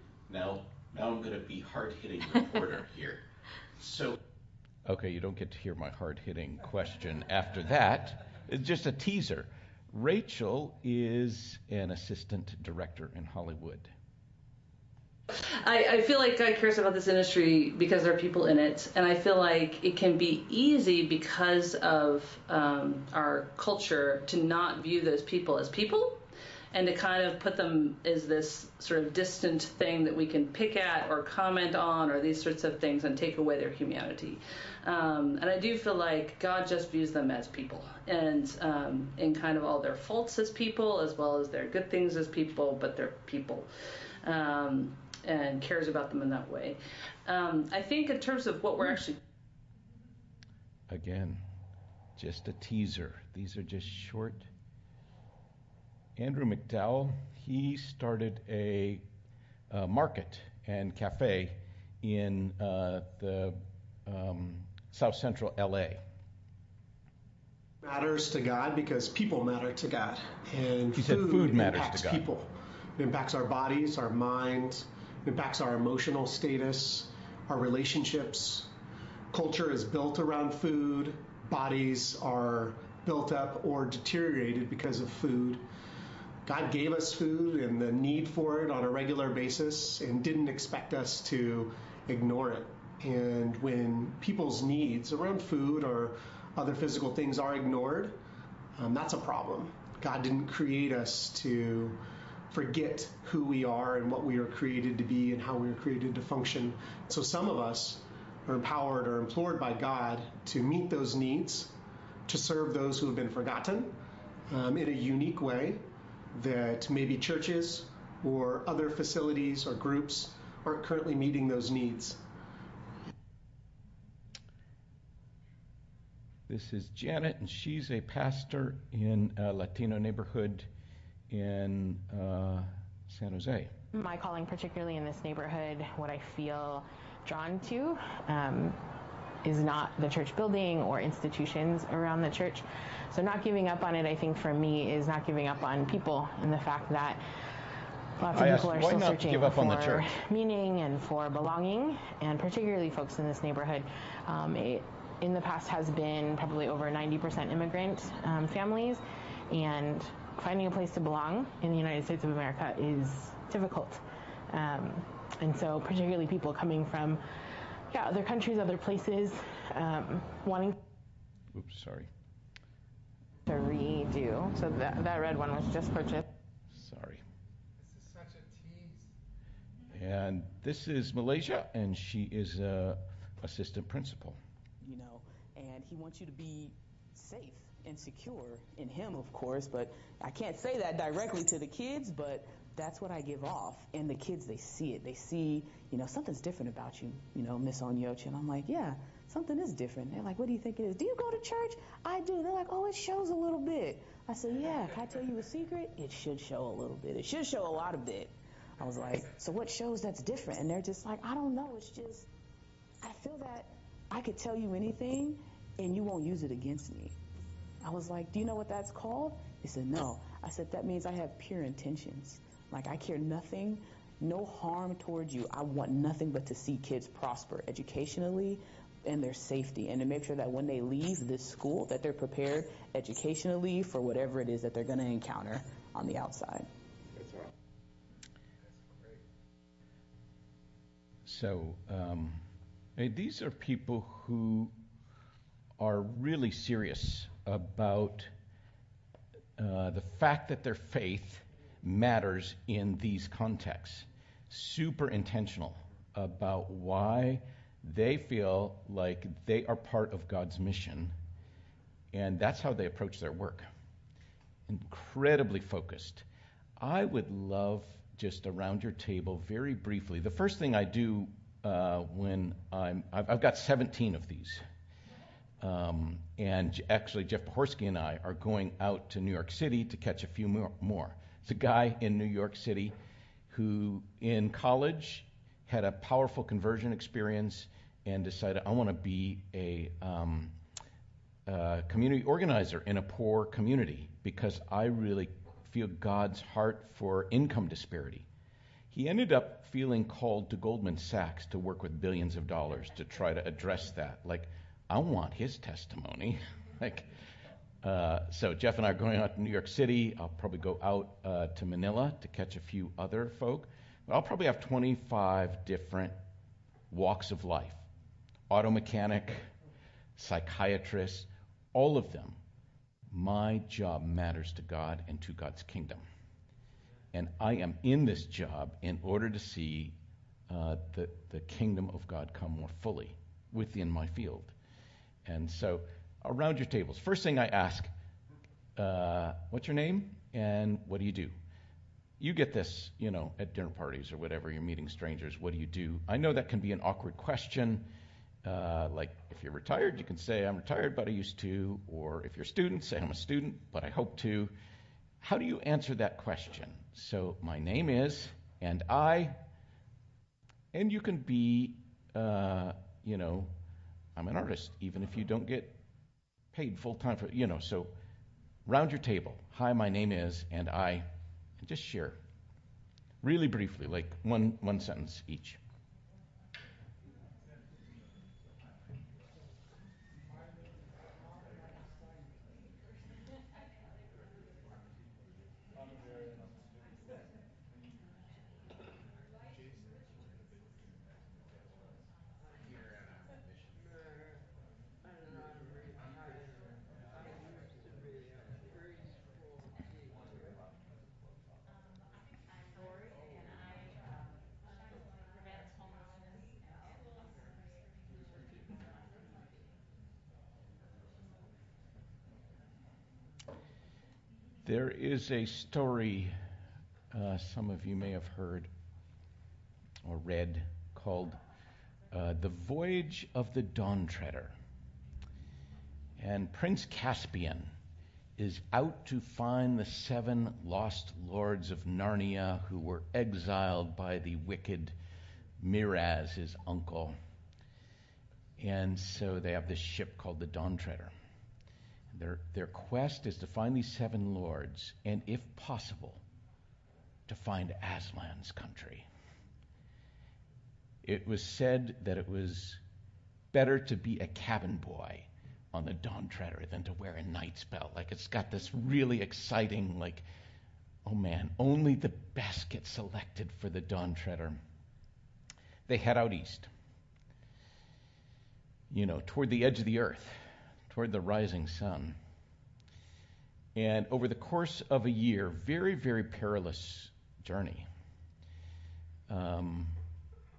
Now, now I'm going to be hard hitting reporter here. So, okay, you don't get to hear my hard hitting question after that. It's just a teaser. Rachel is an assistant director in Hollywood. I, I, feel like God cares about this industry because there are people in it, and I feel like it can be easy because of um, our culture to not view those people as people and to kind of put them as this sort of distant thing that we can pick at or comment on or these sorts of things and take away their humanity. Um, and I do feel like God just views them as people and um, in kind of all their faults as people as well as their good things as people, but they're people. Um, and cares about them in that way. Um, I think in terms of what we're actually again, just a teaser. These are just short Andrew McDowell, he started a, a market and cafe in uh, the um, South Central LA. Matters to God because people matter to God, and he food, said food matters impacts to God. people. It impacts our bodies, our minds, impacts our emotional status, our relationships. Culture is built around food. Bodies are built up or deteriorated because of food. God gave us food and the need for it on a regular basis and didn't expect us to ignore it. And when people's needs around food or other physical things are ignored, um, that's a problem. God didn't create us to forget who we are and what we are created to be and how we are created to function. So some of us are empowered or implored by God to meet those needs, to serve those who have been forgotten um, in a unique way that maybe churches or other facilities or groups aren't currently meeting those needs. This is Janet, and she's a pastor in a Latino neighborhood in uh, San Jose. My calling, particularly in this neighborhood, what I feel drawn to um, is not the church building or institutions around the church. So not giving up on it, I think, for me, is not giving up on people and the fact that lots of I people asked, are still searching give up for on the church? meaning and for belonging, and particularly folks in this neighborhood. Um, it, in the past has been probably over 90% immigrant um, families, and finding a place to belong in the United States of America is difficult. Um, and so, particularly people coming from yeah, other countries, other places, um, wanting Oops, sorry. to redo. So that, that red one was just purchased. Sorry. This is such a tease. And this is Malaysia, and she is a assistant principal. you know, and he wants you to be safe and secure in him, of course, but I can't say that directly to the kids, but that's what I give off. And the kids, they see it. They see, you know, something's different about you, you know, Miss Onyochi. And I'm like, yeah, something is different. They're like, what do you think it is? Do you go to church? I do. They're like, oh, it shows a little bit. I said, yeah, can I tell you a secret? It should show a little bit. It should show a lot of bit. I was like, so what shows that's different? And they're just like, I don't know. It's just, I feel that I could tell you anything and you won't use it against me. I was like, Do you know what that's called? He said, No. I said, That means I have pure intentions. Like, I care nothing, no harm towards you. I want nothing but to see kids prosper educationally and their safety and to make sure that when they leave this school that they're prepared educationally for whatever it is that they're going to encounter on the outside. That's right. So um, eh, these are people who are really serious about uh, the fact that their faith matters in these contexts. Super intentional about why they feel like they are part of God's mission, and that's how they approach their work. Incredibly focused. I would love just around your table very briefly. The first thing I do uh, when I'm, I've, I've got 17 of these. Um, and actually, Jeff Pohorsky and I are going out to New York City to catch a few more. It's a guy in New York City who, in college, had a powerful conversion experience and decided, I want to be a um, community organizer in a poor community because I really feel God's heart for income disparity. He ended up feeling called to Goldman Sachs to work with billions of dollars to try to address that. Like, I want his testimony. like, uh, so Jeff and I are going out to New York City. I'll probably go out uh, to Manila to catch a few other folk. But I'll probably have 25 different walks of life auto mechanic, psychiatrist, all of them. My job matters to God and to God's kingdom. And I am in this job in order to see uh, the, the kingdom of God come more fully within my field. And so, around your tables, first thing I ask, uh, what's your name and what do you do? You get this, you know, at dinner parties or whatever, you're meeting strangers. What do you do? I know that can be an awkward question. Uh, like, if you're retired, you can say, I'm retired, but I used to. Or if you're a student, say, I'm a student, but I hope to. How do you answer that question? So, my name is, and I, and you can be, uh, you know, I'm an artist, even if you don't get paid full time for, you know, so round your table. Hi, my name is, and I, just share. Really briefly, like one, one sentence each. There is a story uh, some of you may have heard or read called uh, The Voyage of the Dawn Treader. And Prince Caspian is out to find the seven lost lords of Narnia who were exiled by the wicked Miraz, his uncle. And so they have this ship called the Dawn Treader. Their, their quest is to find these seven lords, and if possible, to find Aslan's country. It was said that it was better to be a cabin boy on the Dawn Treader than to wear a knight's belt. Like it's got this really exciting, like, oh man, only the best get selected for the Dawn Treader. They head out east, you know, toward the edge of the earth, toward the rising sun. And over the course of a year, very, very perilous journey. Um,